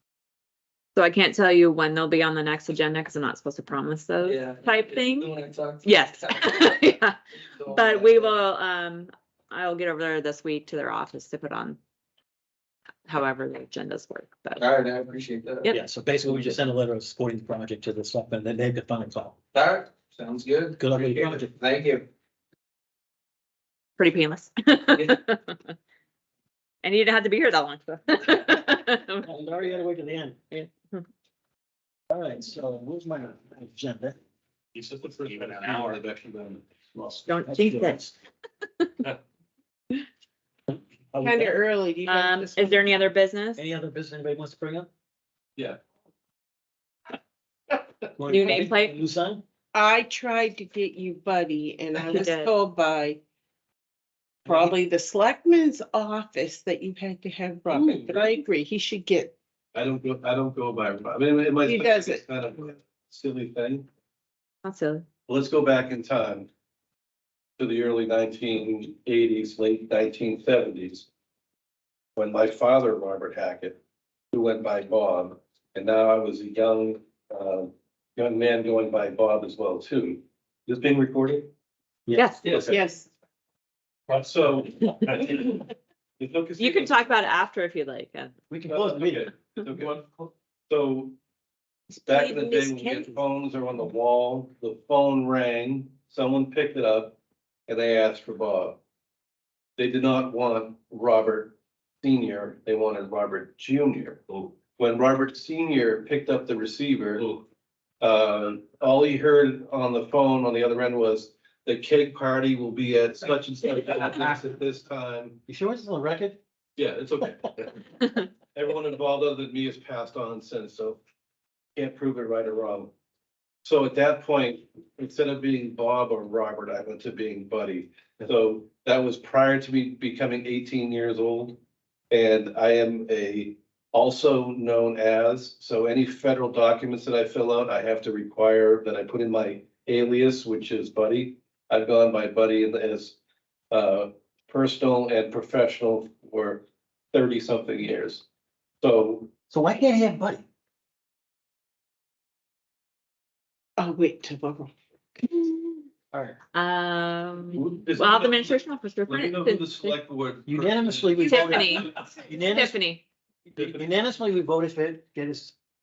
so I can't tell you when they'll be on the next agenda because I'm not supposed to promise those. Yeah. Type It's thing? the one I talked to. Oh, Yes. Yeah. So- But we will, um, I'll get over there this week to their office to put on however the agendas work, but All right, I appreciate that. Yep. Yeah, so basically we just send a letter of supporting the project to the Selectmen, then they could find it out. All right, sounds good. Good luck with your Appreciate it. Thank you. pretty painless. And you didn't have to be here that long. so. I already had to wait to the end. Yeah. Hmm. All right, so where's my agenda? He's just looking for even an hour. I've actually been. Don't jinx it. Kind of early. Do you have Um, this is one? there any other business? Any other business anybody wants to bring up? Yeah. New nameplate? New sign? I tried to get you Buddy and I You was did. told by probably the selectman's office that you had to have Robert, but I agree, he should get, I don't go, I don't go by, I mean, it might. He does it. it's Kind of a silly thing. Not so. Let's go back in time. To the early nineteen eighties, late nineteen seventies. When my father, Robert Hackett, who went by Bob, and now I was a young, uh, young man going by Bob as well too. This being recorded? Yes, Yes. yes. So. I think- it's okay- you can talk about it after if you'd like. uh, We can Well, close the meeting. okay. So, So back in the day when your phones are on the wall, the phone rang, someone picked it up and they asked for Bob. They did not want Robert Senior, they wanted Robert Junior. When Robert Senior picked up the receiver, uh, all he heard on the phone on the other end was the cake party will be at such and such place at this time. You sure it's on record? Yeah, it's okay. Everyone involved other than me has passed on since, so can't prove it right or wrong. So at that point, instead of being Bob or Robert, I went to being Buddy. So that was prior to me becoming eighteen years old. And I am a also known as, so any federal documents that I fill out, I have to require that I put in my alias, which is Buddy. I've gone by Buddy as uh personal and professional for thirty something years. So So why can't he have Buddy? I'll Oh, wait tomorrow. All right, Um, who- does well, I'll have the anyone- administration officer. Let me know who the select board. unanimously we voted. Tiffany, Unanimously, Tiffany. unanimously we voted for it, get his